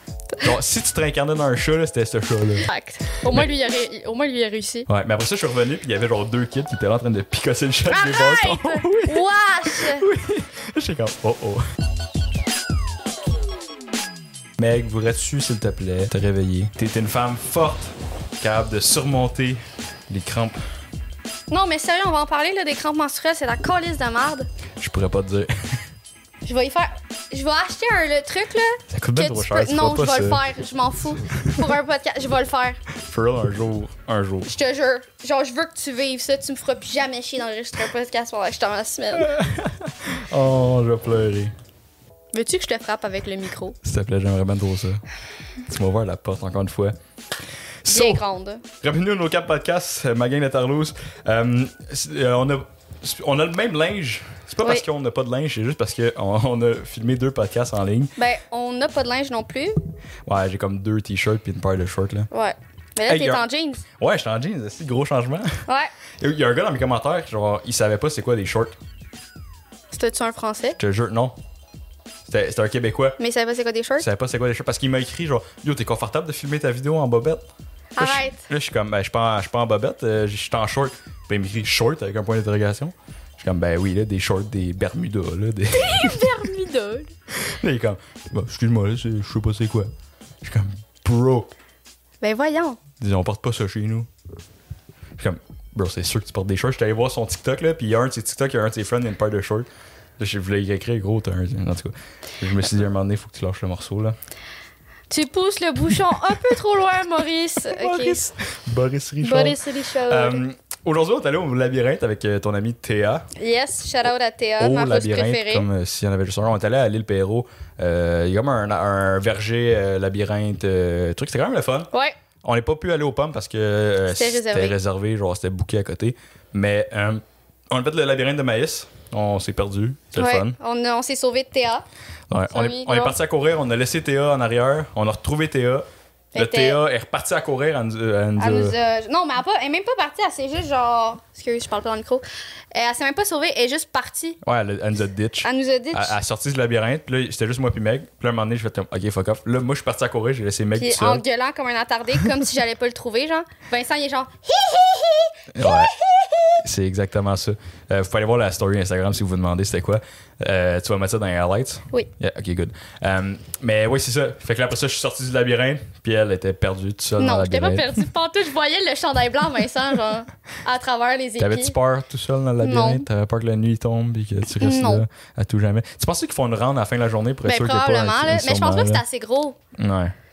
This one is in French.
Donc, si tu te réincarnais dans un chat, là, c'était ce chat-là. Fact. Au moins, lui, il a, ré- au moins, lui, il a réussi. Ouais, mais après ça, je suis revenu puis il y avait genre deux kids qui étaient là en train de picosser le chat avec des Arrête! bâtons. oui! Wesh! J'étais comme, oh oh. Meg, voudrais-tu, s'il te plaît, te réveiller? T'es une femme forte, capable de surmonter les crampes. Non, mais sérieux, on va en parler, là, des crampes menstruelles, c'est la colisse de merde. Je pourrais pas te dire. Je vais y faire. Je vais acheter un le truc, là. Ça coûte que bien tu trop peux- cher. tu Non, je feras pas vais le ça. faire. Je m'en fous. Pour un podcast, je vais le faire. Feral, un jour. Un jour. Je te jure. Genre, je veux que tu vives ça. Tu me feras plus jamais chier d'enregistrer un podcast pendant que je suis dans la semaine. Oh, je vais pleurer. Veux-tu que je te frappe avec le micro? S'il te plaît, j'aimerais bien trop ça. Tu m'as ouvert la porte encore une fois. Bien So, grande. Bienvenue au No Cap Podcast, euh, ma gang de Tarlouse. Euh, c'est- euh, on, a, on a le même linge. C'est pas Oui. parce qu'on n'a pas de linge, c'est juste parce qu'on on a filmé deux podcasts en ligne. Ben, on n'a pas de linge non plus. Ouais, j'ai comme deux t-shirts puis une paire de shorts là. Ouais. Mais là, Hey, t'es y'a- en jeans. Ouais, j'étais en jeans, c'est gros changement. Ouais. Il y a un gars dans mes commentaires, genre, il savait pas c'est quoi des shorts. C'était-tu un français? Je te jure, non. C'était c'était un Québécois. Mais ça va, c'est quoi des Je shorts? savais pas c'est quoi les shorts parce qu'il m'a écrit genre Yo, t'es confortable de filmer ta vidéo en bobette Là, je- Arrête. Là, je suis comme, ben, je suis pas en- je suis pas en bobette, euh, je suis en short. Puis il m'écrit short avec un point d'interrogation. Je suis comme, ben oui, là, des shorts, des Bermudas, là. Des... là, Midol. il est comme, Bah, excuse-moi, là, c'est- je sais pas c'est quoi. Je suis comme, bro, Ben, voyons. Ils disent, on porte pas ça chez nous. Je suis comme, bro, c'est sûr que tu portes des shorts. J'étais allé voir son TikTok, là, puis il y a un de ses TikTok, il y a un de ses friends, il a une paire de shorts. Là, je voulais y écrire, gros, t'as un. En tout cas, je me suis dit, à un moment donné, faut que tu lâches le morceau, là. Tu pousses le bouchon un peu trop loin, Maurice. Ok. Boris. Boris Richard. Boris Richard. Euh, Aujourd'hui, on est allé au labyrinthe avec euh, ton ami Théa. yes, shout out à Théa, au ma pause Oh, labyrinthe, préférée. comme euh, s'il y en avait juste un. On est allé à l'île Perrault. Euh, Il y a comme un, un verger, euh, labyrinthe, euh, truc. C'était quand même le fun. Ouais. On n'est pas pu aller aux pommes parce que euh, C'était réservé. genre c'était bouqué à côté. Mais euh, on a fait le labyrinthe de maïs. On s'est perdu. C'était ouais. le fun. On, a- on s'est sauvé de Théa. Ouais, on, Sorry, est, on est gros. parti à courir. On a laissé Théa en arrière. On a retrouvé Théa. Fait Le que Théa- Théa est reparti à courir. Elle nous- elle nous Elle a- nous a- Non, mais elle, a pas- elle est même pas partie. Elle s'est juste genre. Excuse, je parle pas dans le micro. Euh, Elle s'est même pas sauvée. Elle est juste partie. Ouais, elle, elle nous a ditch. Elle nous a dit. à, à la sortie du labyrinthe. Puis là, c'était juste moi puis Meg. Puis là, un moment donné, je fais comme, OK, fuck off. Là, moi, je suis parti à courir, j'ai laissé Meg Puis tout en seul. gueulant comme un attardé, comme si j'allais pas le trouver, genre. Vincent, il est genre. Ouais. C'est exactement ça. Euh, vous pouvez aller voir la story Instagram si vous vous demandez c'était quoi. Euh, tu vas mettre ça dans les highlights? Oui. Yeah, OK, good. Euh, mais oui, c'est ça. Fait que là, après ça, je suis sorti du labyrinthe. Puis elle était perdue toute seule dans Non, le j'étais pas labyrinthe. perdue. Pantoute, je voyais le chandail blanc, Vincent, genre, à travers les T'avais-tu épis. peur tout seul dans le labyrinthe? Non. T'avais peur que la nuit tombe et que tu restes Non. là à tout jamais? Tu pensais qu'ils font une ronde à la fin de la journée pour être Ben, sûr qu'il n'y a pas probablement, un- là. un Mais je pense pas que surnom, c'est là? assez gros. Ouais.